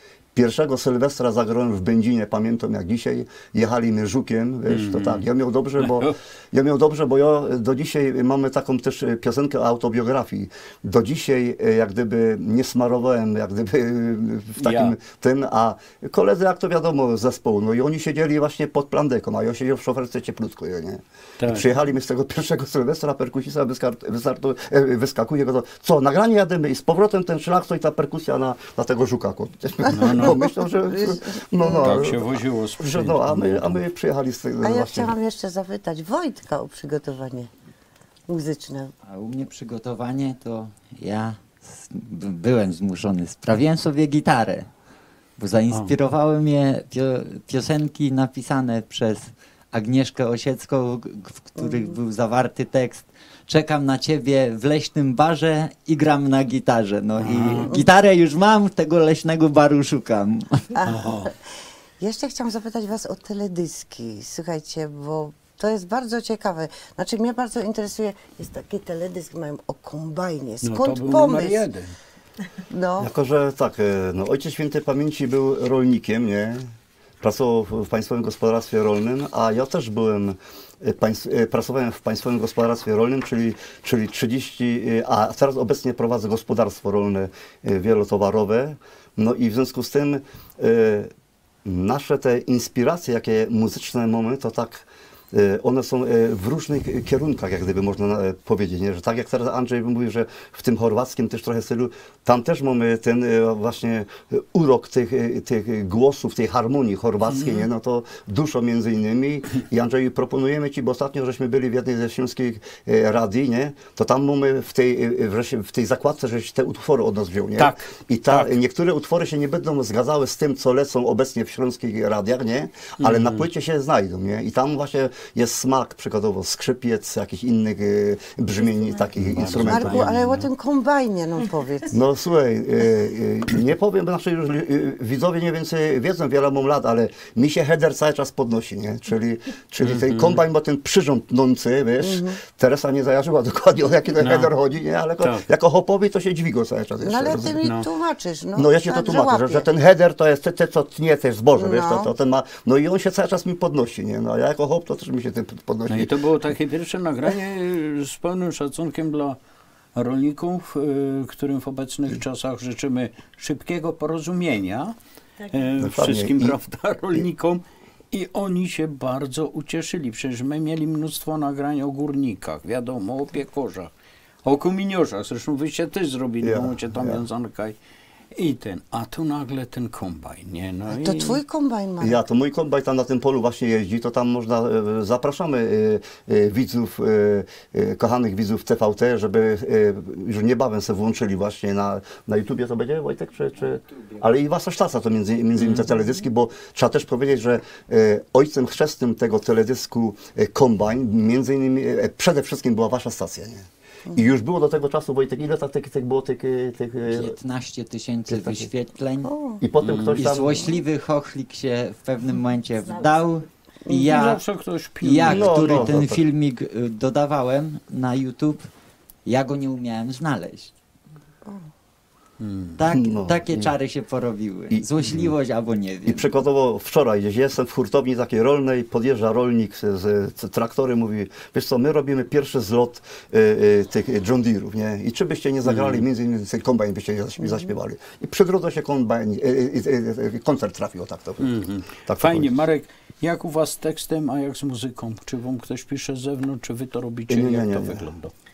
Pierwszego Sylwestra zagrałem w Będzinie, pamiętam jak dzisiaj. Jechaliśmy żukiem, wiesz, to tak. Ja miał dobrze, bo ja miał dobrze, bo ja do dzisiaj mamy taką też e, piosenkę o autobiografii. Do dzisiaj e, jak gdyby nie smarowałem, jak gdyby w takim Ja. tym, a koledzy, jak to wiadomo, zespołu, no i oni siedzieli właśnie pod plandeką, a ja siedział w szoferce cieplutko, ja, nie? Tak. Przyjechaliśmy z tego pierwszego Sylwestra, perkusista wystartu, e, wyskakuje, go to, co, nagranie jadymy i z powrotem ten szlak, to i ta perkusja na, na tego żuka. No, no. Myślą, że... No, no, Tak się woziło że, no, a my, a my przyjechali z tego A ja chciałam jeszcze zapytać Wojtka o przygotowanie muzyczne. A u mnie przygotowanie to ja byłem zmuszony. Sprawiłem sobie gitarę, bo zainspirowały mnie pio, piosenki napisane przez Agnieszkę Osiecką, w których był zawarty tekst Czekam na ciebie w leśnym barze i gram na gitarze. No i gitarę już mam, tego leśnego baru szukam. Jeszcze chciałam zapytać Was o teledyski. Słuchajcie, bo to jest bardzo ciekawe. Znaczy mnie bardzo interesuje, jest taki teledysk, mają o kombajnie. No, Skąd to był numer pomysł? jeden. No, Jako, że tak, e, no, Ojciec Świętej Pamięci był rolnikiem, nie? Pracował w- Państwowym Gospodarstwie Rolnym, a ja też byłem, pracowałem w Państwowym Gospodarstwie Rolnym, czyli, czyli 30, e, a teraz obecnie prowadzę gospodarstwo rolne wielotowarowe. No i w związku z tym nasze te inspiracje, jakie muzyczne mamy, to tak one są e, w różnych kierunkach, jak gdyby można e, powiedzieć, nie? że tak jak teraz Andrzej mówił, że w tym chorwackim też trochę stylu, tam też mamy ten e, właśnie e, urok tych, e, tych głosów, tej harmonii chorwackiej, nie? no to dużo między innymi i Andrzej proponujemy Ci, bo ostatnio żeśmy byli w jednej ze śląskich e, radii, nie? to tam mamy w tej, e, wreszcie w tej zakładce, żeś te utwory od nas wziął, nie? Tak, I ta, tak. niektóre utwory się nie będą zgadzały z tym, co lecą obecnie w śląskich radiach, nie? Ale Mhm. na płycie się znajdą, nie? I tam właśnie jest smak przykładowo skrzypiec, jakichś innych e, brzmień, takich instrumentów. Marku, ale o tym kombajnie no powiedz. No słuchaj, e, e, nie powiem, bo znaczy już e, widzowie nie więcej wiedzą, wiele mam lat, ale mi się header cały czas podnosi, nie? Czyli, czyli Mhm. ten kombajn ma ten przyrząd nący, wiesz, Teresa nie zajarzyła dokładnie o jaki ten No. header chodzi, nie? Ale jako, Tak. jako hopowi to się dźwigo cały czas jeszcze. No ale ty mi No. tłumaczysz, no. No ja ci to tak, że tłumaczę, że, że ten header to jest te, te co tnie też zboże, wiesz, to, No. to ten ma, no i on się cały czas mi podnosi, nie, no a ja jako hop to też mi się tym podnosi. No i to było takie pierwsze nagranie y, z pełnym szacunkiem dla rolników, y, którym w obecnych czasach życzymy szybkiego porozumienia Tak. y, Dokładnie. wszystkim, I- prawda, rolnikom. I oni się bardzo ucieszyli. Przecież my mieli mnóstwo nagrań o górnikach, wiadomo, o piekorzach, o kuminiorzach. Zresztą wyście też zrobili, Ja, bo macie tam ja. I, ten. A tu nagle ten kombajn, nie? No To i, twój kombajn, Marek. Ja, to mój kombajn tam na tym polu właśnie jeździ, to tam można, e, zapraszamy e, e, widzów, kochanych widzów TVT, żeby już niebawem sobie włączyli właśnie na, na YouTubie to będzie, Wojtek, czy, czy... Ale i Wasza Sztaca to między, między innymi te teledyski, bo trzeba też powiedzieć, że ojcem chrzestnym tego teledysku Kombajn, między innymi, przede wszystkim była Wasza stacja, nie? I już było do tego czasu, Wojtek, ile tak, tych, tych było tych, e, tych e, 15 tysięcy wyświetleń. i potem Mm. ktoś I tam... złośliwy chochlik się w pewnym momencie wdał. I ja, i pilnuje. ja No, który no, ten no tak. filmik y, dodawałem na YouTube, ja go nie umiałem znaleźć. Tak, No. takie I- czary się porobiły. i- Złośliwość albo nie I wiem. przykładowo wczoraj gdzieś jestem w hurtowni takiej rolnej, podjeżdża rolnik z, z, traktory, mówi, wiesz co, my robimy pierwszy zlot y, y, tych John Deere'ów, nie? I czy byście nie zagrali, między innymi ten kombajn byście nie zaśpiew- zaśpiewali. I przy drodze się kombajn, y, y, y, y, koncert trafił, tak to Mhm. tak to Fajnie, powiedzieć. Marek, jak u was z tekstem, a jak z muzyką? Czy wam ktoś pisze z zewnątrz, czy wy to robicie? Nie, nie, jak nie, to nie. wygląda?